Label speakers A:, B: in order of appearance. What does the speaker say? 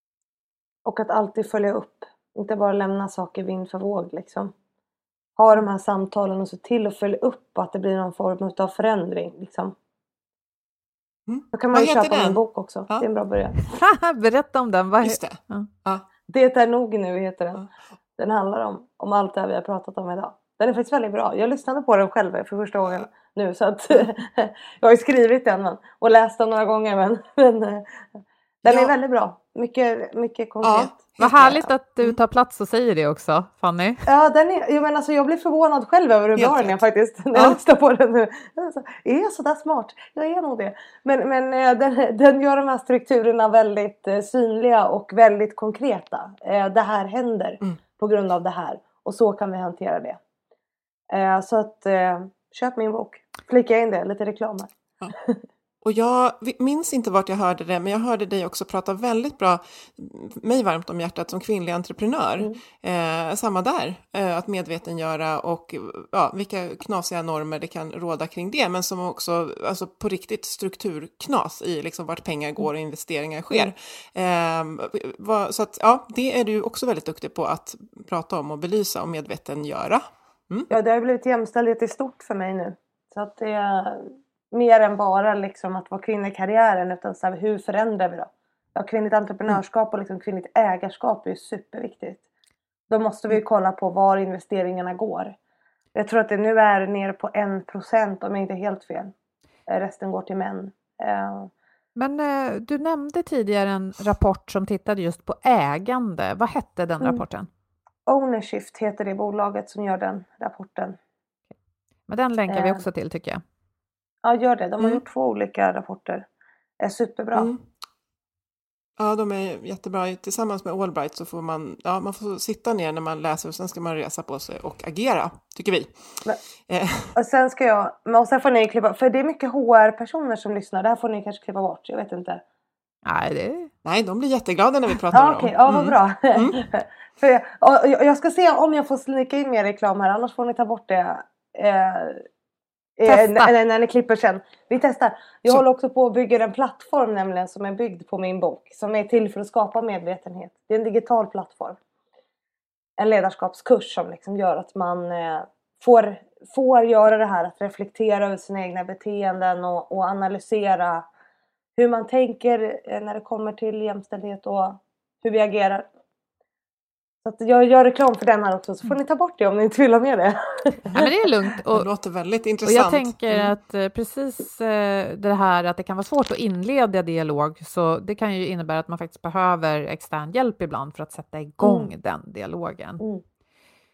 A: Och att alltid följa upp, inte bara lämna saker vind för våg liksom. Ha de här samtalen och se till att följa upp att det blir någon form av förändring liksom. Mm. Då kan man ju köpa den? min bok också. Ja. Det är en bra början.
B: Berätta om den. Vad
C: Just det. Ja. Ja.
A: det är nog nu heter den. Den handlar om, om allt det här vi har pratat om idag. Den är faktiskt väldigt bra. Jag lyssnade på den själv för första gången nu så att jag har ju skrivit den och läst den några gånger men, men den är väldigt bra. Mycket, mycket konkret.
B: Vad härligt att du tar plats och säger det också, Fanny.
A: Ja, den är, jag, menar, alltså, jag blir förvånad själv över hur bra den är faktiskt. När ja. jag lyssnar på den nu. Alltså, är jag sådär smart? Jag är nog det. Men, men eh, den, den gör de här strukturerna väldigt eh, synliga och väldigt konkreta. Eh, det här händer mm. på grund av det här. Och så kan vi hantera det. Så att köp min bok. Flika in det, lite reklam här. Ja.
C: Och jag minns inte vart jag hörde det, men jag hörde dig också prata väldigt bra, mig varmt om hjärtat som kvinnlig entreprenör. Mm. Eh, samma där, eh, att medvetengöra och ja, vilka knasiga normer det kan råda kring det, men som också alltså på riktigt strukturknas i liksom vart pengar går och investeringar sker. Mm. Eh, vad, så att ja, det är du också väldigt duktig på att prata om och belysa och medvetengöra.
A: Mm. Ja, det har blivit jämställdhet i stort för mig nu. Så att det mer än bara liksom att vara kvinna i karriären utan så här, hur förändrar vi då? Ja, kvinnligt entreprenörskap och liksom kvinnligt ägarskap är ju superviktigt. Då måste vi kolla på var investeringarna går. Jag tror att det nu är nere på 1% om jag inte är helt fel. Eh, resten går till män. Uh,
B: men eh, du nämnde tidigare en rapport som tittade just på ägande. Vad hette den mm. rapporten?
A: Ownershift heter det bolaget som gör den rapporten.
B: Men den länkar eh, vi också till tycker jag.
A: Ja, gör det. De har mm. gjort två olika rapporter. är superbra. Mm.
C: Ja, de är jättebra. Tillsammans med Allbright så får man, ja, man får sitta ner när man läser och sen ska man resa på sig och agera, tycker vi.
A: Men, eh. och sen ska jag, och sen får ni klippa, för det är mycket HR-personer som lyssnar, det här får ni kanske klippa bort, jag vet inte.
B: Nej, det...
C: Nej de blir jätteglada när vi pratar
A: ja,
C: med
A: okay. dem. Ja, vad mm. bra. Mm. för jag, jag, ska se om jag får snicka in mer reklam här, annars får ni ta bort det. Eh, Eh, när, när ni klipper sen. Vi testar. Jag så. håller också på att bygga en plattform nämligen som är byggd på min bok. Som är till för att skapa medvetenhet. Det är en digital plattform. En ledarskapskurs som liksom gör att man eh, får, får göra det här att reflektera över sina egna beteenden och, och analysera hur man tänker eh, när det kommer till jämställdhet och hur vi agerar. Så att jag gör reklam för den här också så får ni ta bort det om ni inte vill ha med det.
B: Ja, men det är lugnt.
C: Och, det låter väldigt intressant.
B: Och jag tänker mm. att eh, precis eh, det här att det kan vara svårt att inleda dialog så det kan ju innebära att man faktiskt behöver extern hjälp ibland för att sätta igång mm. den dialogen. Mm.